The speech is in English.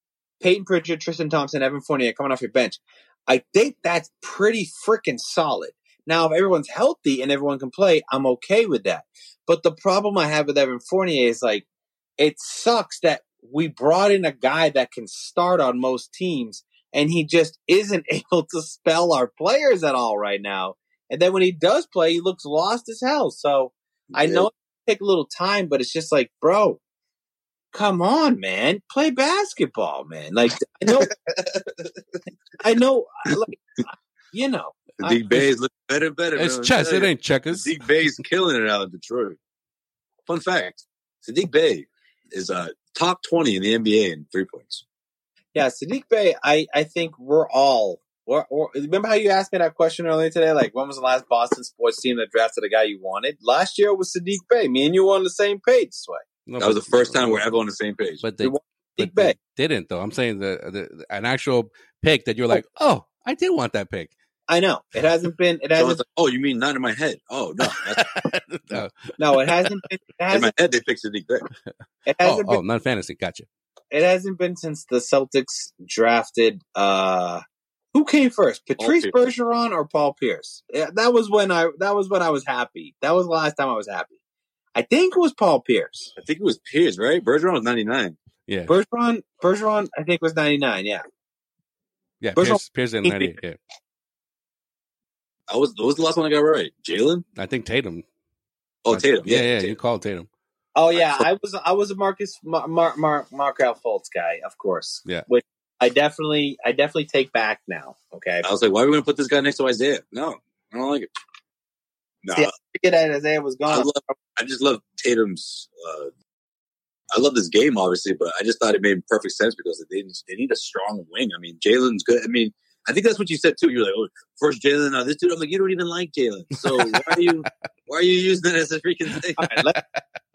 Payton Pritchard, Tristan Thompson, Evan Fournier coming off your bench, I think that's pretty freaking solid. Now, if everyone's healthy and everyone can play, I'm okay with that. But the problem I have with Evan Fournier is like, it sucks that we brought in a guy that can start on most teams and he just isn't able to spell our players at all right now. And then when he does play, he looks lost as hell. So I know it take a little time, but it's just like, bro, come on, man, play basketball, man. Like I know, I know, like, you know, Saddiq Bey is looking better and better. It's man. chess. It ain't checkers. you. Saddiq Bey's killing it out of Detroit. Fun fact: Saddiq Bey is uh, top twenty in the NBA in three points. yeah, Saddiq Bey. I I think we're all. We're, we're- remember how you asked me that question earlier today? Like, when was the last Boston sports team that drafted a guy you wanted? Last year it was Saddiq Bey. Me and you were on the same page, Sway. No, That was the first time we're ever on the same page. But they, We but Saddiq they didn't though. I'm saying the, the an actual pick that you're like, oh, I did want that pick. I know it hasn't been. It hasn't. it's like, oh, you mean not in my head? Oh no, no. No, it hasn't been. It in my head they picked Saddiq Bey. It Oh, hasn't oh, been. not fantasy. Gotcha. It hasn't been since the Celtics drafted. uh Who came first, Patrice Bergeron or Paul Pierce? Yeah, that was when I. That was when I was happy. That was the last time I was happy. I think it was Paul Pierce. I think it was Pierce, right? Bergeron was ninety nine. Yeah, Bergeron. Bergeron. I think was ninety nine. Yeah. yeah. Bergeron- Pierce, Pierce in ninety. Yeah, I was. What was the last one I got right? Jaylen. I think Tatum. Oh, Tatum. Yeah, Yeah, yeah. Tatum. You called Tatum. Oh yeah, I was. I was a Marcus Mar Mar Mar Markelle Fultz guy, of course. Yeah. Which I definitely, I definitely take back now. Okay. I was like, why are we going to put this guy next to Isaiah? No, I don't like it. No, See, I that Isaiah was I, gone. love, I just love Tatum's. Uh, I love this game, obviously, but I just thought it made perfect sense because they they need a strong wing. I mean, Jaylen's good. I mean, I think that's what you said too. You're like, oh, first Jaylen, now this dude. I'm like, you don't even like Jaylen, so why are you why are you using it as a freaking thing? All right, let's